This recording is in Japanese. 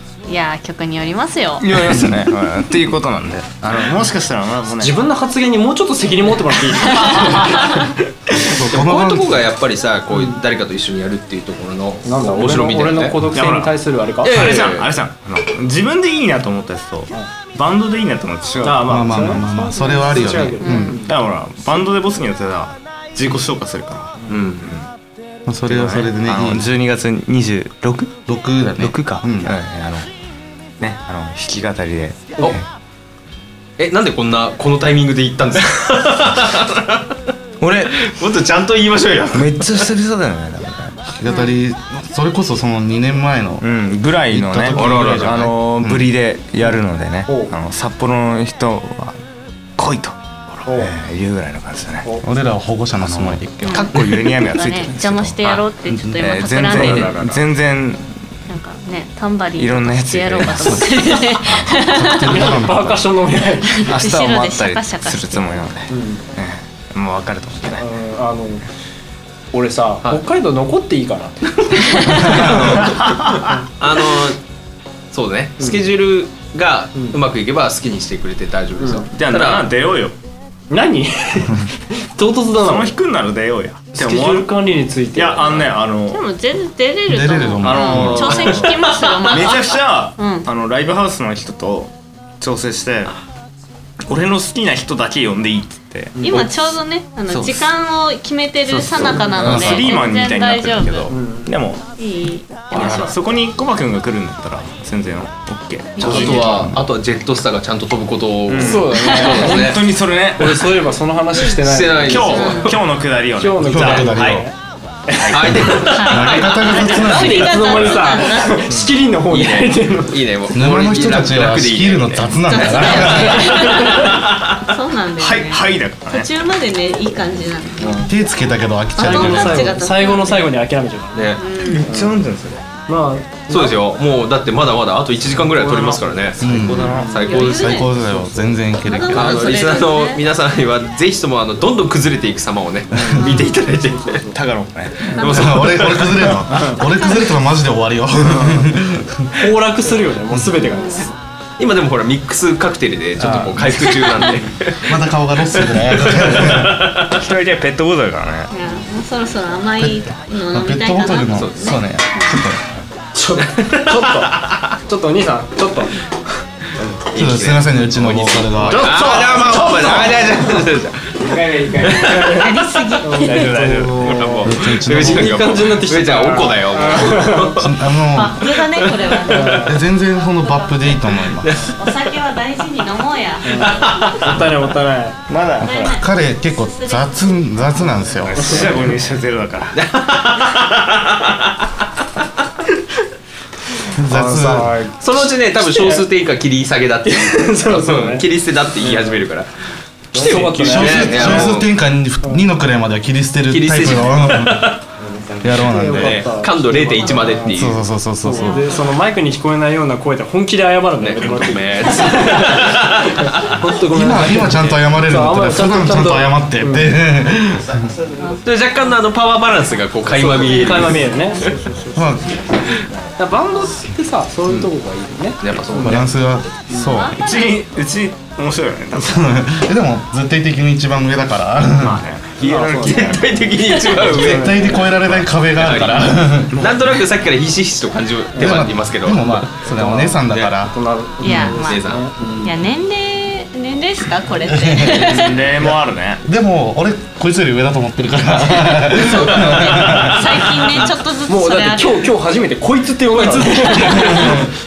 いやー曲によりますよいやいますねっていうことなんであのもしかしたらまあもうね自分の発言にもうちょっと責任持ってもらっていいそうここのういう番とこ組がやっぱりさこういう誰かと一緒にやるっていうところのなんだ面俺白のみだよ俺ねの孤独性に対するあれかいやあいれやじゃんあれじゃんあの自分でいいなと思ったやつとバンドでいいなと思ったやつ違うああまあままああまあまあ、まあ、それはある違ようけねどうんだからほらバンドでボスにやったら自己紹介するかうんまあそれはそれでねいいらあの12月 26? 6だね6か、ううんん、あのねあの弾き語りでおえなんでこんなこのタイミングで言ったんですか俺もっとちゃんと言いましょうよめっちゃ久々だよねだからね弾き語りそれこそその2年前のうんぐらいのね行った時あぐらいじゃないのぶりでやるのでね、うんあの札幌の人は来いと、えー、いうぐらいの感じだね俺らは保護者のつもりで行くよかっこゆえにな雨んはつかいてるねんですけ邪ど魔してやろうってちょっと今えー企んでいるなん全然全然かねタンバリンいろんなやつやろうかと思ってバーカッションの親や明日後はろで待っシたャカりシャカするしてつもりなので、えーもう分かると思ってねうんあの俺さ、北海道残っていいかなってあのそうだねスケジュールがうまくいけば好きにしてくれて大丈夫ですよ、じゃあただな出ようよ 何唐突だそのな日来んなら出ようやスケジュール管理についいてやあのねあのでも全然出れる出と思れうると思う、あのー挑戦聞きますよまめちゃくちゃ、うんあのライブハウスの人と調整して俺の好きな人だけ呼んでいいっつって今ちょうどねあそのう時間を決めてる最中なあののでスリーマンみ全たい然になってる大丈けど、夫でもいいそこにコバくんが来るんだったら全然 OK あとはあとはジェットスターがちゃんと飛ぶことを、そうだねそう本です当ねにそれね俺そういえばその話してないしてないです今よ日今日のくだりをね今日のくだりじゃあは今日のくだりをい相手投げ方が雑な なんんでいでつの間にさ 仕切りの方いにい入れてんのねいいねもう沼の人たちは楽で仕いい切ねるの雑なんだよなそうなんだよはいねはいだからね途中までねいい感じなの手つけたけど飽きちゃうけどあ最後最後の最後に諦めちゃうからねめっちゃ飲んじゃうんですよねまあそうですよもうだってまだまだあと1時間ぐらい取りますからね最高だな最高です最高だよ全然いけるけどあそのれリスナーですのね皆さんにはぜひともあのどんどん崩れていく様をね見ていただいて高野もねでもそう俺俺崩れるの俺崩れたらマジで終わりよ崩落するよねもう全てがです今でもほらミックスカクテルでちょっとこう回復中なんでまだ顔がロスみたいな一人でペットボトルからねいやもうそろそろ甘いの飲ペみッたいトボかトルなのそうそうねちょちょっとちょっとお兄さんちょっとちょっとすいませんねうちのボーカルがちょっとあまあまあまあまあじゃあじゃあじゃあじゃあ一回目一回目やりすぎ大丈夫大丈夫ほらもううちの上ちゃんがもういい感じになってきちゃった上ちゃんおこだよもうあバップだねこれはねの全然そのバップでいいと思いますお酒は大事に飲もうやもったいないもったいないまだほら彼結構雑雑なんですよ四捨五入したゼロだから雑そのうちね多分少数点以下切り下げだっていうそうそうね切り捨てだって言い始めるから来てよかった少ね数いやいや少数転換2の位までは切り捨てるタイプの野郎なんでね感度0.1までっていうそうそうそうそうそうでそのマイクに聞こえないような声で本気で謝るんだ ねよねご めん本当ごめん今今ちゃんと謝れるんだったら普そうあんま段りちゃんと謝ってってで若干のあのパワーバランスがこう垣間見える垣間見えるね まあだからバンドってさそういうとこがいいよねやっぱそうバランスがそううちうち面白いよね多分えでも絶対的に一番上だからねヒエラルキー絶対的に一番絶対に越えられない壁があるから上なんとなくさっきからひしひしと感じてはいますけどでもまあそれはお姉さんだから大人いやまあ姉いさんや年齢年齢ですかこ れって年齢もあるねでも俺こいつより上だと思ってるからそうだね最近ねちょっとずつもうそだっれあてる今日今日初めてこいつって呼ばれたのなるほどね